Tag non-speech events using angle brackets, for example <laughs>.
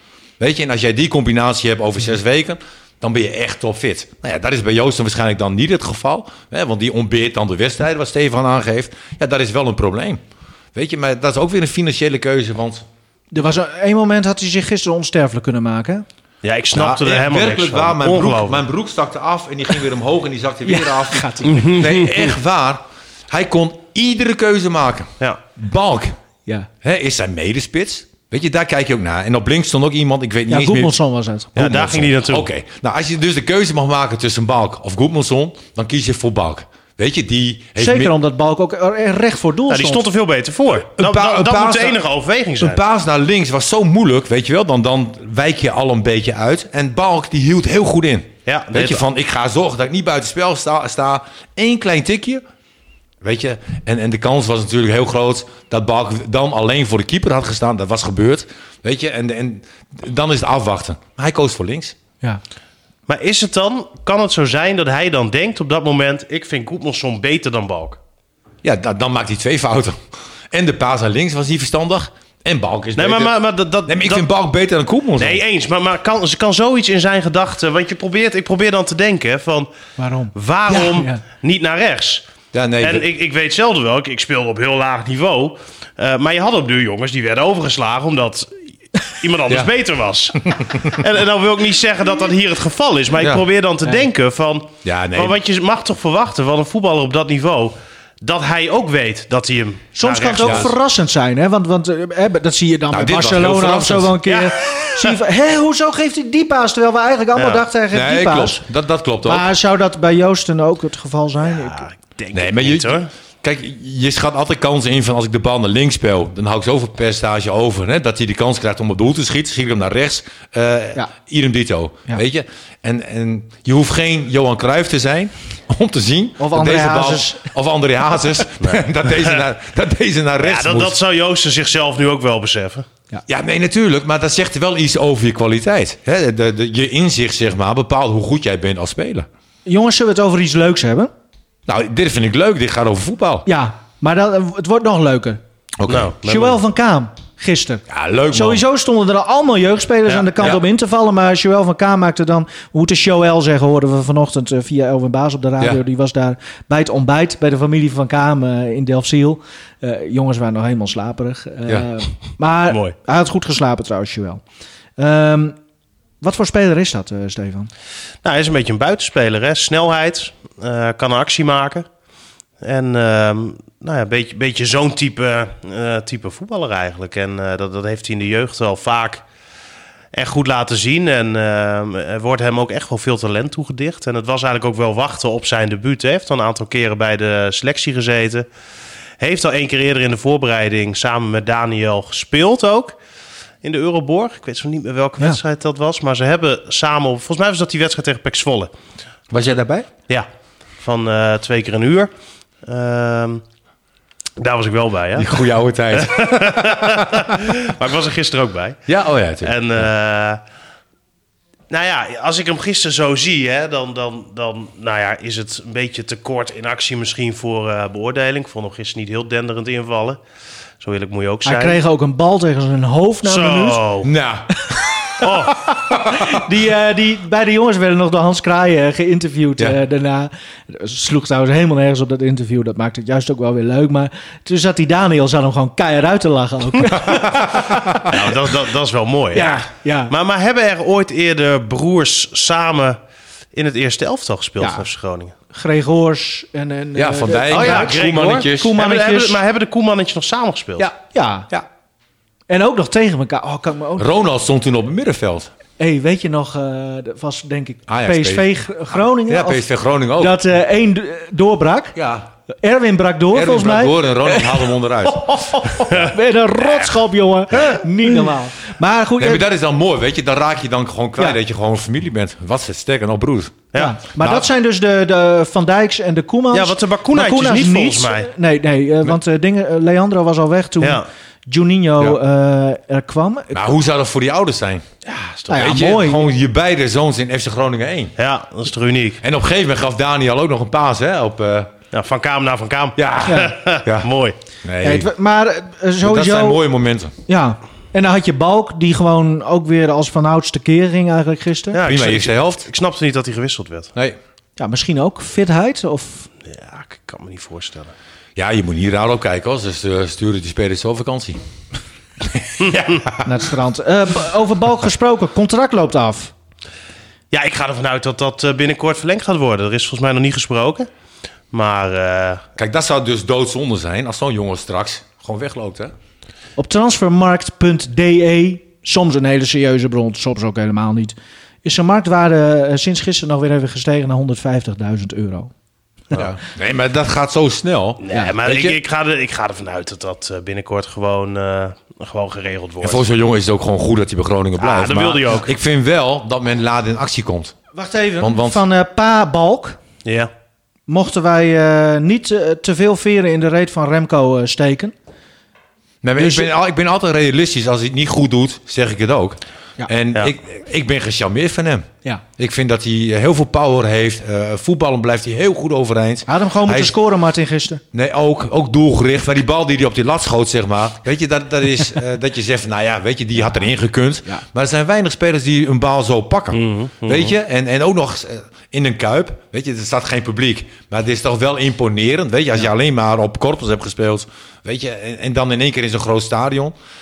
Weet je, en als jij die combinatie hebt over zes weken, dan ben je echt topfit. Nou ja, dat is bij Joosten waarschijnlijk dan niet het geval. Hè, want die ontbeert dan de wedstrijd, wat Stefan aangeeft. Ja, dat is wel een probleem. Weet je, maar dat is ook weer een financiële keuze, want... Er was een één moment had hij zich gisteren onsterfelijk kunnen maken. hè? Ja, ik snapte Nou, er echt helemaal niks werkelijk van. waar, mijn broek, Ongelooflijk. mijn broek stakte af en die ging weer omhoog en die zakte weer af. Mhm. nee, echt waar. Hij kon iedere keuze maken. Ja. Balk Ja, hè, is zijn medespits. Weet je, daar kijk je ook naar. En op links stond ook iemand, ik weet niet ja eens meer... Goedmanson was het. Ja, daar ging hij naartoe. Oké, nou als je dus de keuze mag maken tussen Balk of Goedmanson, dan kies je voor Balk. Weet je, die heeft Zeker meer- omdat Balk ook er- er recht voor doel Nou, die stond er veel beter voor. Dat, paar- Nou, dat- een dat paar moet de sta- enige overweging zijn. Een paas naar links was zo moeilijk, weet je wel, dan, dan wijk je al een beetje uit. En Balk die hield heel goed in. Ja, weet dit- je, van ik ga zorgen dat ik niet buitenspel sta, sta. Eén klein tikje, Weet je, en, en de kans was natuurlijk heel groot dat Balkendam alleen voor de keeper had gestaan. Dat was gebeurd. Weet je, en, en dan is het afwachten. Maar hij koos voor links. Ja. Maar is het dan, kan het zo zijn dat hij dan denkt op dat moment... ik vind Goedmanson beter dan Balk? Ja, da- dan maakt hij twee fouten. En de paas naar links was niet verstandig. En Balk is Nee, beter. maar, maar, maar dat... dat nee, maar ik dat- vind Balk beter dan Koemels. Nee, eens. Maar, maar kan, kan zoiets in zijn gedachten... want je probeert, ik probeer dan te denken van... Waarom? waarom Ja, ja. niet naar rechts? Ja, nee, dat- en ik, ik weet zelden wel, ik, ik speelde op heel laag niveau... eh, maar je had op nu jongens die werden overgeslagen omdat... Iemand anders <laughs> Ja. beter was. en, en dan wil ik niet zeggen dat dat hier het geval is. Maar ik Ja. probeer dan te denken van... Ja, nee. Maar wat je mag toch verwachten van een voetballer op dat niveau... dat hij ook weet dat hij hem Soms naar kan het ook rechts laat. verrassend zijn, hè? Want, want eh, eh, dat zie je dan Nou, bij dit was heel Barcelona of zo wel een keer. <laughs> verrassend. Zie je van, hé, hoezo geeft hij die paas? Terwijl we eigenlijk allemaal Ja. dachten hij geeft Nee, die paas. klopt. Dat, dat klopt ook. Maar zou dat bij Joosten ook het geval zijn? Ik- Ah, ik denk Nee, het maar niet, je, hoor. kijk, je schat altijd kansen in van als ik de bal naar links speel, dan hou ik zoveel percentage over. Hè, dat hij de kans krijgt om op doel te schieten. Schiet ik hem naar rechts. eh Ja. Idem dito. Ja. Weet je? En, en je hoeft geen Johan Cruijff te zijn om te zien. dat André deze bal- Hazes. Of André <laughs> Hazes. <laughs> dat, deze naar, dat deze naar Ja, rechts dat, moet. dat zou Joosten zichzelf nu ook wel beseffen. Ja, nee, natuurlijk. Maar dat zegt wel iets over je kwaliteit. Hè, de, de, je inzicht, zeg maar, bepaalt hoe goed jij bent als speler. Jongens, zullen we het over iets leuks hebben? Nou, dit vind ik leuk. Dit gaat over voetbal. Ja, maar dat, het wordt nog leuker. Oké. Nou, Joël van Kaam, gisteren. Ja, leuk man. Sowieso stonden er allemaal jeugdspelers Ja, aan de kant ja. om in te vallen. Maar Joël van Kaam maakte dan, hoe te Joël zeggen, hoorden we vanochtend eh, via Elwin Baas op de radio. Ja. Die was daar bij het ontbijt bij de familie van Kaam eh, in Delfziel. Eh, jongens waren nog helemaal slaperig. Eh, Ja. Maar <laughs> Mooi. hij had goed geslapen trouwens, Joël. Ehm, wat voor speler is dat, eh, Stefan? Nou, hij is een beetje een buitenspeler, hè? Snelheid, eh, kan een actie maken. En ehm, nou ja, een beetje, beetje zo'n type, eh, type voetballer eigenlijk. En eh, dat, dat heeft hij in de jeugd wel vaak echt goed laten zien. En ehm, er wordt hem ook echt wel veel talent toegedicht. En het was eigenlijk ook wel wachten op zijn debuut. Hij heeft al een aantal keren bij de selectie gezeten. Heeft al één keer eerder in de voorbereiding samen met Daniel gespeeld ook. In de Euroborg. Ik weet zo niet meer welke Ja. wedstrijd dat was. Maar ze hebben samen... op- Volgens mij was dat die wedstrijd tegen Pek Zwolle. Was jij daarbij? Ja, van eh, twee keer een uur. Ehm, daar was ik wel bij, hè? Die goede oude tijd. <laughs> Maar ik was er gisteren ook bij. Ja, oh ja, natuurlijk. En eh, nou ja, als ik hem gisteren zo zie, hè, dan, dan, dan nou ja, is het een beetje tekort in actie misschien voor eh, beoordeling. Ik vond hem gisteren niet heel denderend invallen. Zo eerlijk moet je ook zijn. Hij kreeg ook een bal tegen zijn hoofd na een minuut. zo. Nou, Oh, Die, eh, die, beide jongens werden nog door Hans Kraaien geïnterviewd Ja. eh, daarna. Sloeg trouwens helemaal nergens op dat interview. Dat maakte het juist ook wel weer leuk. Maar toen zat die Daniel zat hem gewoon keihard uit te lachen <laughs> ook. nou, dat, dat, dat is wel mooi. hè? ja, ja. Maar, maar hebben er ooit eerder broers samen in het eerste elftal gespeeld Ja. van FC Groningen? Gregors en... en ja, eh, Van de- Dijk, oh ja, Koemannetjes. Koeman- Hebben, Koemannetjes. hebben- maar hebben de Koemannetjes nog samengespeeld? Ja, ja. Ja. En ook nog tegen elkaar. Oh, kan ik me ook... Ronald stond toen op het middenveld. hey, weet je nog, eh, dat was denk ik Ajax, PSV Gr- Groningen? Ja, Of PSV Groningen ook. Dat eh één d- doorbrak. ja. Erwin brak door, Erwin volgens brak mij. Oh, door en Ronald haalde hem <laughs> onderuit. Weer een rotschap, jongen. Niet normaal. Maar goed... Nee, maar eh, dat is dan mooi, weet je. Dan raak je dan gewoon kwijt Ja. dat je gewoon familie bent. Wat is het sterk en al broer. Ja. Ja. Maar Nou, dat zijn dus de, de Van Dijks en de Koemans. Ja, want de Bakunaatjes Bakuna's niet, volgens mij. Nee, nee, eh, want eh, dingen, eh, Leandro was al weg toen Ja. Juninho eh, er kwam. Maar hoe zou dat voor die ouders zijn? Ja, is toch- Nou ja, weet je, mooi. gewoon je beide zoons in FC Groningen 1. ja, dat is toch uniek. En op een gegeven moment gaf Daniel ook nog een paas, hè? Op, eh, Ja, van Kaam naar Van Kaam. ja. ja. Mooi. Nee, Ja, het wa- maar eh, sowieso... dat zijn mooie momenten. Ja. En dan had je Balk, die gewoon ook weer als van oudste keer ging eigenlijk gisteren. Ja, Ja, ik, Prima sn- eerste helft. ik snapte niet dat hij gewisseld werd. Nee. misschien ook fitheid of... Ja, ik kan me niet voorstellen. Ja, je moet hier raar op kijken, hoor. Ze stu- sturen die spelers op vakantie. Naar het strand. Eh, b- over Balk gesproken, contract loopt af. Ja, ik ga ervan uit dat dat eh, binnenkort verlengd gaat worden. Er is volgens mij nog niet gesproken. Maar eh, Kijk, dat zou dus doodzonde zijn als zo'n jongen straks gewoon wegloopt, hè? Op transfermarkt.de, E, soms een hele serieuze bron, soms ook helemaal niet, is zijn marktwaarde eh, sinds gisteren nog weer even gestegen naar 150.000 euro. Ja. Nee, maar dat gaat zo snel. nee, maar weet ik, je- ik, ga er, ik ga ervan uit dat dat eh, binnenkort gewoon, eh, gewoon geregeld En wordt. voor zo'n jongen is het ook gewoon goed dat hij bij Groningen blijft. dat maar wilde hij ook. Ik vind wel dat men laat in actie komt. Wacht even. Want- want- Van eh Pa Balk, Ja. Mochten wij eh, niet eh, te veel veren in de reet van Remco eh, steken. Nee, maar Dus- ik, ben, al- ik ben altijd realistisch. Als hij het niet goed doet, zeg ik het ook. Ja. En Ja. Ik, ik ben gecharmeerd van hem. Ja. Ik vind dat hij eh, heel veel power heeft. Eh voetballen blijft hij heel goed overeind. Had hem gewoon Hij moeten is- scoren, Martin, gisteren. Nee, ook, ook doelgericht. Maar die bal die hij op die lat schoot, zeg maar. Weet je, dat, dat is eh, dat je zegt, van, nou ja, weet je, die had erin gekund. Ja. Maar er zijn weinig spelers die een bal zo pakken. Weet je, en, en ook nog eens, eh, in een kuip. Weet je, er staat geen publiek. Maar het is toch wel imponerend. Weet je, als je alleen maar op korpels hebt gespeeld. Weet je, en, en dan in één keer in zo'n groot stadion.